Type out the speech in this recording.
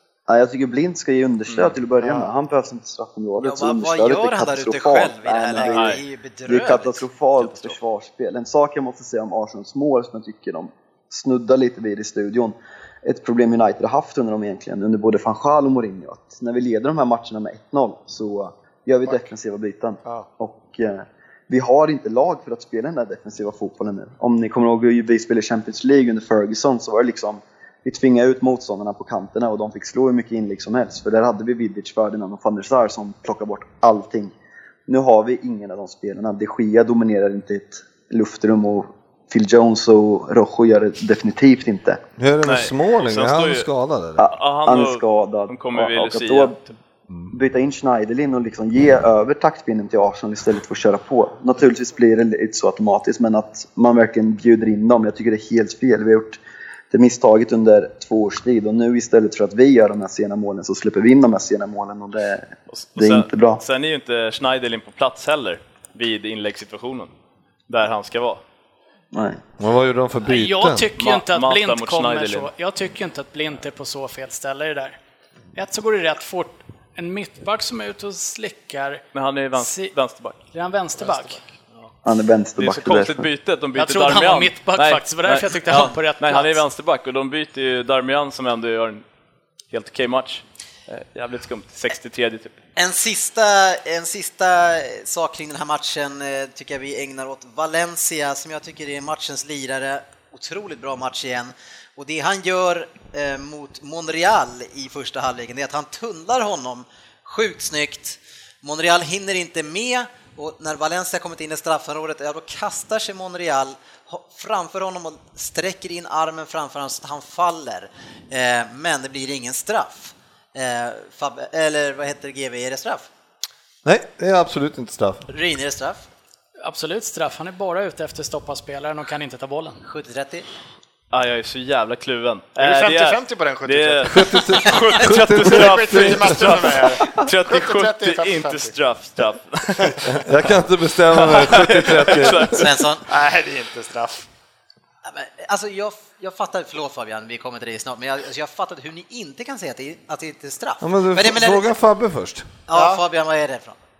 Nej, jag tycker Blind ska ge understöd till att börja med. Han behövs inte i straffområdet. Ja, så vad- vad understödet gör är han där ute katastrofalt. själv i typ, det här Nej, men läget? är- Det är ju Det bedrövligt. är katastrofalt Katastrof. försvarsspel. En sak jag måste säga om Arsenals mål som jag tycker de snuddar lite vid i studion. Ett problem United har haft under dem egentligen, under både van Gaal och Mourinho. Att när vi leder de här matcherna med 1-0 så gör vi defensiva byten. Ja. Och eh, vi har inte lag för att spela den där defensiva fotbollen nu. Om ni kommer ihåg hur vi spelade Champions League under Ferguson så var det liksom vi tvingade ut motståndarna på kanterna och de fick slå hur mycket inlägg som helst. För där hade vi Vidic, Ferdinand och van der Sar som plockade bort allting. Nu har vi ingen av de spelarna. De Gea dominerar inte ett luftrum och Phil Jones och Rojo gör det definitivt inte. Hur är det med Nej, och Smalling? sen Är står han ju- skadad eller? Ja, han är och- skadad. De kommer vid Ja, och att Lucia. då byta in Schneiderlin och liksom ge över taktpinnen till Arsenal istället för att köra på. Naturligtvis blir det lite så automatiskt men att man verkligen bjuder in dem. Jag tycker det är helt fel. Vi har gjort det misstaget under två års tid och nu istället för att vi gör de här sena målen så släpper vi in de här sena målen och det, Och s- och det är inte bra. Sen är ju inte Schneiderlin på plats heller vid inläggssituationen, där han ska vara. Nej. Men vad gjorde de för byten? Jag tycker ju Ma- inte att Mata Blind mot kommer Schneiderlin. så. Jag tycker ju inte att Blind är på så fel ställe i det där. Ett så går det rätt fort. En mittback som är ute och slickar. Men han är ju Si- vänster, vänsterback. Det är en vänsterback. Han är Det är vänsterback. så och konstigt därför- byte att de byter Jag trodde han var Darmian. mittback faktiskt, det var därför jag tyckte han var på rätt Nej, han är plats. vänsterback och de byter ju Darmian som ändå gör en helt okej match. Eh, Jävligt skumt, 63 typ. En sista, en sista sak kring den här matchen eh, tycker jag vi ägnar åt Valencia som jag tycker är matchens lirare. Otroligt bra match igen. Och det han gör eh, mot Monreal i första halvleken det är att han tunnlar honom sjukt snyggt. Monreal hinner inte med och när Valencia kommit in i straffområdet, ja då kastar sig Monreal ho- framför honom och sträcker in armen framför honom så att han faller. Eh, men det blir ingen straff. Eh, Fab, eller vad heter det, GV, är det straff? Nej, det är absolut inte straff. Ryn, är det straff? Absolut straff, han är bara ute efter att stoppa spelaren och kan inte ta bollen. 70-30? Ah, jag är så jävla kluven. Är det Eh, 50-50 på den 70-30? Det är 70 straff, Det är skit i matchen för mig här. 30-70, 50-50. inte straff, straff. Jag kan inte bestämma mig, 70-30. Svensson? Nej, det är inte straff. Ja, men, Alltså jag, jag fattar, förlåt Fabian, vi kommer till dig snart, men jag, alltså, jag fattar hur ni inte kan säga att det, att det inte är straff. Ja, men du, det- det- fråga Fabbe först. ja, Fabian, vad är det från?